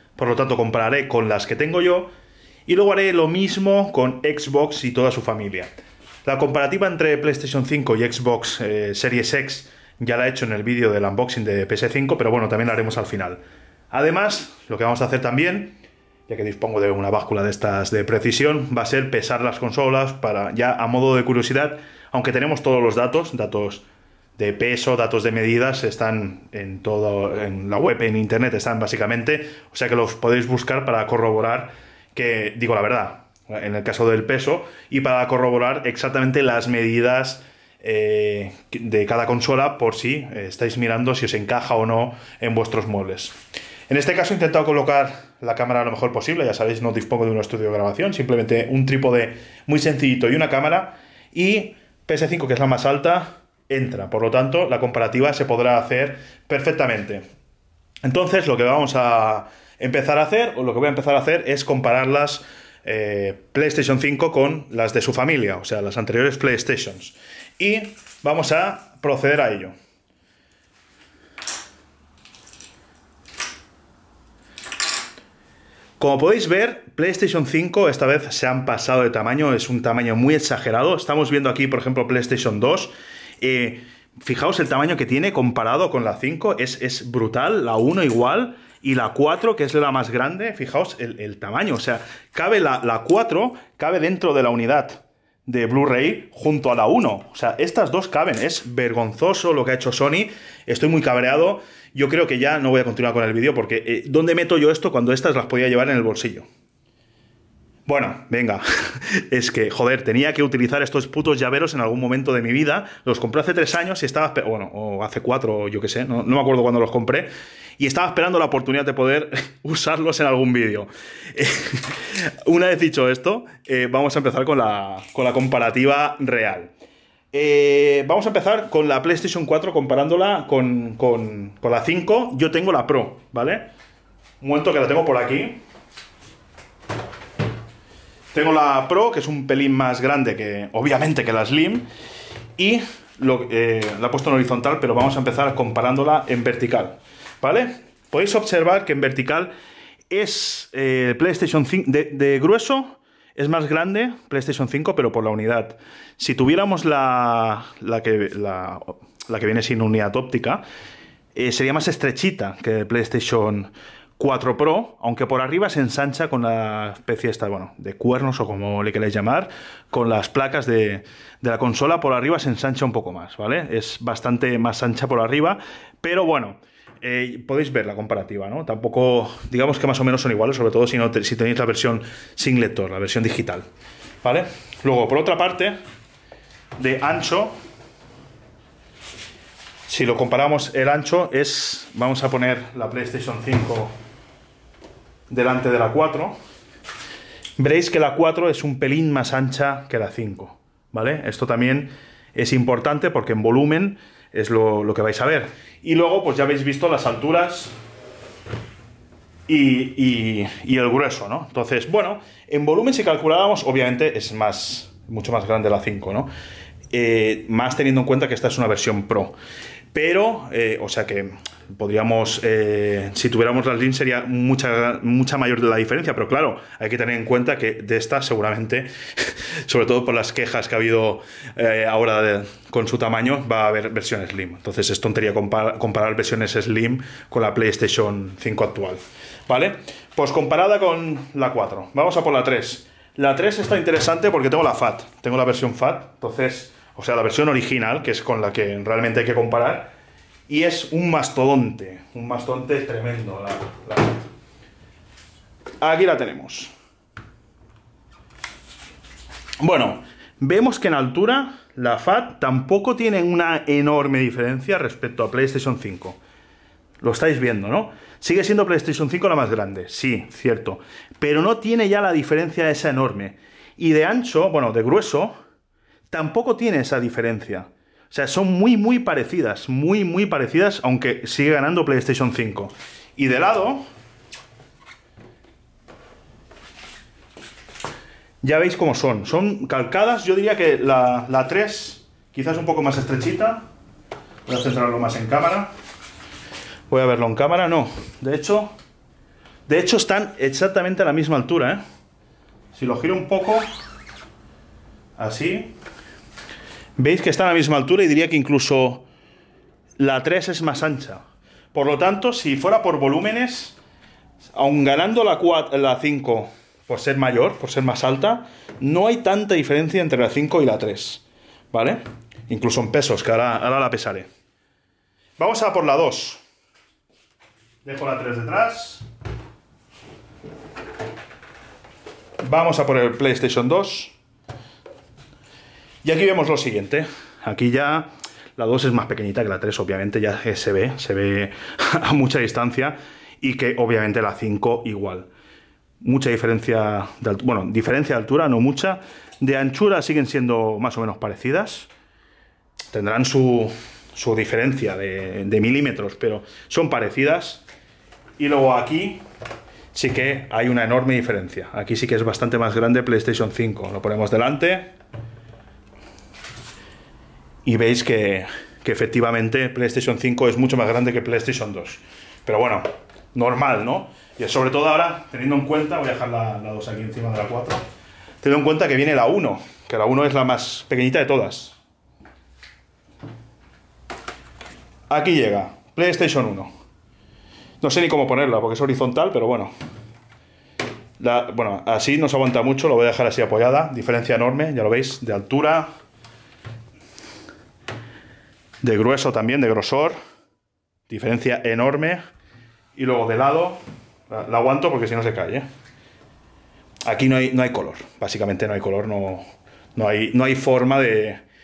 Por lo tanto, compararé con las que tengo yo. Y luego haré lo mismo con Xbox y toda su familia. La comparativa entre PlayStation 5 y Xbox eh, Series X ya la he hecho en el vídeo del unboxing de PS5, pero bueno, también la haremos al final. Además, lo que vamos a hacer también, ya que dispongo de una báscula de estas de precisión, va a ser pesar las consolas para ya a modo de curiosidad, aunque tenemos todos los datos, datos de peso, datos de medidas, están en todo, en la web, en internet están básicamente, o sea que los podéis buscar para corroborar que, digo la verdad, en el caso del peso, y para corroborar exactamente las medidas eh, de cada consola por si estáis mirando si os encaja o no en vuestros muebles. En este caso he intentado colocar la cámara lo mejor posible, ya sabéis, no dispongo de un estudio de grabación, simplemente un trípode muy sencillito y una cámara, y PS5, que es la más alta, entra, por lo tanto la comparativa se podrá hacer perfectamente. Entonces lo que vamos a empezar a hacer, o lo que voy a empezar a hacer, es compararlas eh, PlayStation 5 con las de su familia, o sea, las anteriores PlayStations. Y vamos a proceder a ello. Como podéis ver, PlayStation 5 esta vez se han pasado de tamaño, es un tamaño muy exagerado. Estamos viendo aquí, por ejemplo, PlayStation 2. Eh, fijaos el tamaño que tiene comparado con la 5, es, es, brutal, la 1 igual, y la 4, que es la más grande, fijaos el, tamaño, o sea, cabe la, la 4, cabe dentro de la unidad de Blu-ray junto a la 1. O sea, estas dos caben. Es vergonzoso lo que ha hecho Sony. Estoy muy cabreado. Yo creo que ya no voy a continuar con el vídeo porque eh, ¿dónde meto yo esto cuando estas las podía llevar en el bolsillo? Bueno, venga, es que, joder, tenía que utilizar estos putos llaveros en algún momento de mi vida. Los compré hace tres años y estaba, bueno, o hace cuatro, yo qué sé, no, me acuerdo cuándo los compré. Y estaba esperando la oportunidad de poder usarlos en algún vídeo. Una vez dicho esto, eh, vamos a empezar con la, con la comparativa real. Eh, vamos a empezar con la PlayStation 4 comparándola con, con, con la 5. Yo tengo la Pro, ¿vale? Un momento que la tengo por aquí. Tengo la Pro, que es un pelín más grande que, obviamente, que la Slim. Y eh, la he puesto en horizontal, pero vamos a empezar comparándola en vertical. ¿Vale? Podéis observar que en vertical es eh, PlayStation 5 de, grueso. Es más grande PlayStation 5, pero por la unidad. Si tuviéramos la, la, que, viene sin unidad óptica, eh, sería más estrechita que PlayStation 4 Pro, aunque por arriba se ensancha con la especie esta, bueno, de cuernos o como le queráis llamar, con las placas de, la consola por arriba se ensancha un poco más, ¿vale? Es bastante más ancha por arriba, pero bueno, eh, podéis ver la comparativa, ¿no? Tampoco, digamos que más o menos son iguales, sobre todo si, no si tenéis la versión sin lector, la versión digital, ¿vale? Luego, por otra parte, de ancho, si lo comparamos el ancho es, vamos a poner la PlayStation 5 delante de la 4, veréis que la 4 es un pelín más ancha que la 5, ¿vale? Esto también es importante porque en volumen es lo, que vais a ver. Y luego, pues ya habéis visto las alturas y, el grueso, ¿no? Entonces, bueno, en volumen si calculábamos, obviamente es más, mucho más grande la 5, ¿no? Eh, más teniendo en cuenta que esta es una versión Pro. Pero, eh, o sea que podríamos, eh, si tuviéramos las LIN sería mucha, mucha mayor la diferencia, pero claro, hay que tener en cuenta que de esta seguramente, sobre todo por las quejas que ha habido eh, ahora con su tamaño, va a haber versiones Slim. Entonces es tontería comparar versiones Slim con la PlayStation 5 actual. ¿Vale? Pues comparada con la 4. Vamos a por la 3. La 3 está interesante porque tengo la FAT, tengo la versión FAT, entonces o sea, la versión original, que es con la que realmente hay que comparar, y es un mastodonte, un mastodonte tremendo. Aquí la tenemos. Bueno, vemos que en altura la FAT tampoco tiene una enorme diferencia respecto a PlayStation 5. Lo estáis viendo, ¿no? Sigue siendo PlayStation 5 la más grande, sí, cierto. Pero no tiene ya la diferencia esa enorme. Y de ancho, bueno, de grueso, tampoco tiene esa diferencia. O sea, son muy, muy parecidas, muy, muy parecidas, aunque sigue ganando PlayStation 5. Y de lado, ya veis cómo son. Son calcadas, yo diría que la, la 3 quizás un poco más estrechita. Voy a centrarlo más en cámara. Voy a verlo en cámara, no. De hecho, de hecho están exactamente a la misma altura, ¿eh? Si lo giro un poco, así, veis que están a la misma altura y diría que incluso la 3 es más ancha. Por lo tanto, si fuera por volúmenes, aun ganando la, 4, la 5 por ser mayor, por ser más alta, no hay tanta diferencia entre la 5 y la 3. ¿Vale? Incluso en pesos, que ahora, ahora la pesaré. Vamos a por la 2. Dejo la 3 detrás. Vamos a por el PlayStation 2. Y aquí vemos lo siguiente. Aquí ya la 2 es más pequeñita que la 3, obviamente ya se ve, se ve a mucha distancia. Y que obviamente la 5 igual. Mucha diferencia, de, bueno, diferencia de altura, no mucha. De anchura siguen siendo más o menos parecidas. Tendrán su, su diferencia de, de milímetros, pero son parecidas. Y luego aquí sí que hay una enorme diferencia. Aquí sí que es bastante más grande PlayStation 5. Lo ponemos delante. Y veis que, efectivamente PlayStation 5 es mucho más grande que PlayStation 2. Pero bueno, normal, ¿no? Y sobre todo ahora, teniendo en cuenta, voy a dejar la, la 2 aquí encima de la 4, teniendo en cuenta que viene la 1, que la 1 es la más pequeñita de todas. Aquí llega, PlayStation 1. No sé ni cómo ponerla, porque es horizontal, pero bueno. La, bueno, así no se aguanta mucho, lo voy a dejar así apoyada. Diferencia enorme, ya lo veis, de altura. De grueso también, de grosor. Diferencia enorme. Y luego de lado, la, aguanto porque si no se cae. ¿eh? Aquí no hay, no hay color, básicamente no hay color, no, no, hay, no hay forma de,